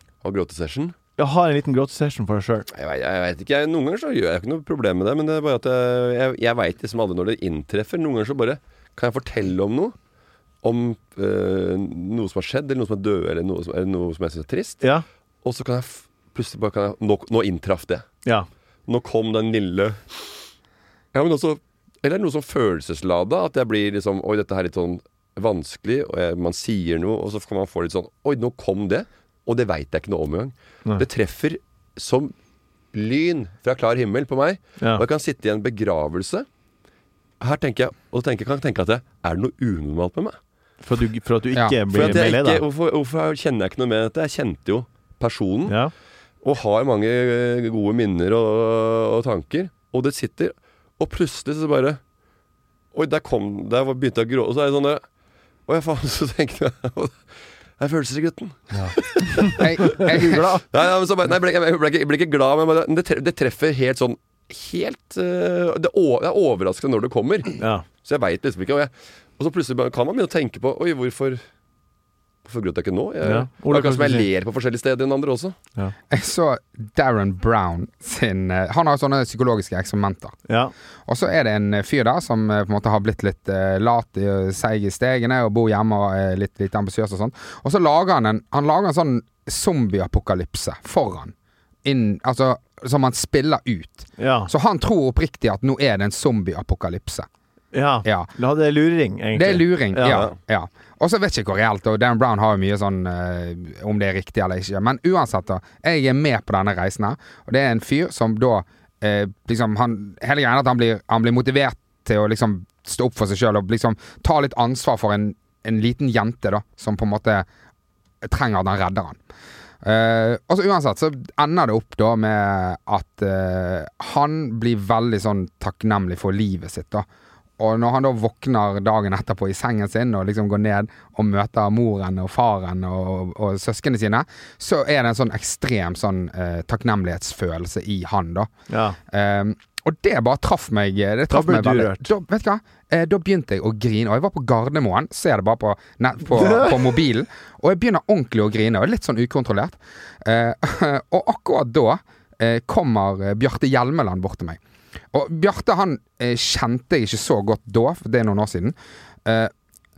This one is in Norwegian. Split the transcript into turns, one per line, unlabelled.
Og gråtesession.
Jeg har en liten gråtesession for deg sjøl.
Jeg, vet- jeg veit ikke. Jeg, noen ganger så gjør jeg ikke noe problem med det, men det er bare at jeg, jeg, jeg veit liksom aldri når det inntreffer. Noen ganger så bare kan jeg fortelle om noe. Om eh, noe som har skjedd, eller noe som er død, eller noe som, eller noe som jeg syns er trist.
Ja.
Og så kan jeg f plutselig bare kan jeg, nå, nå inntraff det.
ja.
Nå kom den lille Ja, men også Eller noe sånn følelseslada. At jeg blir liksom Oi, dette her er litt sånn vanskelig. Og jeg, man sier noe, og så kan man få litt sånn Oi, nå kom det. Og det veit jeg ikke noe om engang.
Nei.
Det treffer som lyn fra klar himmel på meg.
Ja.
Og jeg kan sitte i en begravelse. Her tenker jeg, og tenker, kan jeg tenke at jeg, er det noe unormalt med meg?
For, at du, for at du
Ja.
ikke
For
blir
at jeg
mer lei
ikke,
deg?
hvorfor, hvorfor kjenner jeg ikke noe med dette? Jeg kjente jo personen
Ja.
og har mange eh, gode minner og, og tanker, og det sitter, og plutselig så bare Oi, der kom Der var- begynte jeg å gråte. Og så er det sånn der Å ja, faen, så tenkte jeg Jeg er følelsesgutten.
Jeg, jeg,
Nei, nei, men så bare, nei, jeg, ble, jeg, ble ikke, jeg ble ikke glad, men bare, men det, tre- det treffer helt sånn Helt eh, det, å- det er overraskende når det kommer.
ja.
Så jeg veit liksom ikke. Og, jeg, og så plutselig bare, kan man begynne å tenke på Oi, hvorfor Hvorfor gråt jeg ikke nå? Jeg,
Ja.
Det er akkurat som jeg
Hvordan kan du si?
ler på forskjellige steder enn andre også.
jeg så Darren Brown sin eh, Han har jo sånne psykologiske eksperimenter.
ja.
Og så er det en fyr der som eh, på en måte har blitt litt eh, lat, eh, seig i stegene og bor hjemme og er litt lite ambisiøs og sånn. Og så lager han en Han lager en sånn zombieapokalypse foran. Inn, altså, som han spiller ut.
ja.
Så han tror oppriktig at nå er det en zombieapokalypse.
ja.
Ja.
La det luring, egentlig.
Det er luring.
Ja.
Ja. ja. Og så vet jeg ikke hvor reelt, og Dan Brown har jo mye sånn eh, om det er riktig eller ikke. Men uansett, da. Jeg er med på denne reisen her, og det er en fyr som da eh, liksom han, Hele greia er at han blir, han blir motivert til å liksom stå opp for seg sjøl og liksom ta litt ansvar for en, en liten jente, da, som på en måte trenger at han redder han. Eh, og så uansett så ender det opp da med at eh, han blir veldig sånn takknemlig for livet sitt, da. Og når han da våkner dagen etterpå i sengen sin og liksom går ned og møter moren og faren og, og søsknene sine, så er det en sånn ekstrem sånn eh, takknemlighetsfølelse i han, da.
Ja.
Ehm, og det bare traff meg eh, det
Da
traff
ble
meg
du
veldig.
rørt.
Da, vet du hva? Eh, da begynte jeg å grine. Og jeg var på Gardermoen, ser det bare på, nett, på, på mobilen. Og jeg begynner ordentlig å grine, og litt sånn ukontrollert. Eh, og akkurat da eh, kommer eh, Bjarte Hjelmeland bort til meg. Og Bjarte han eh, kjente jeg ikke så godt da, for det er noen år siden. Eh,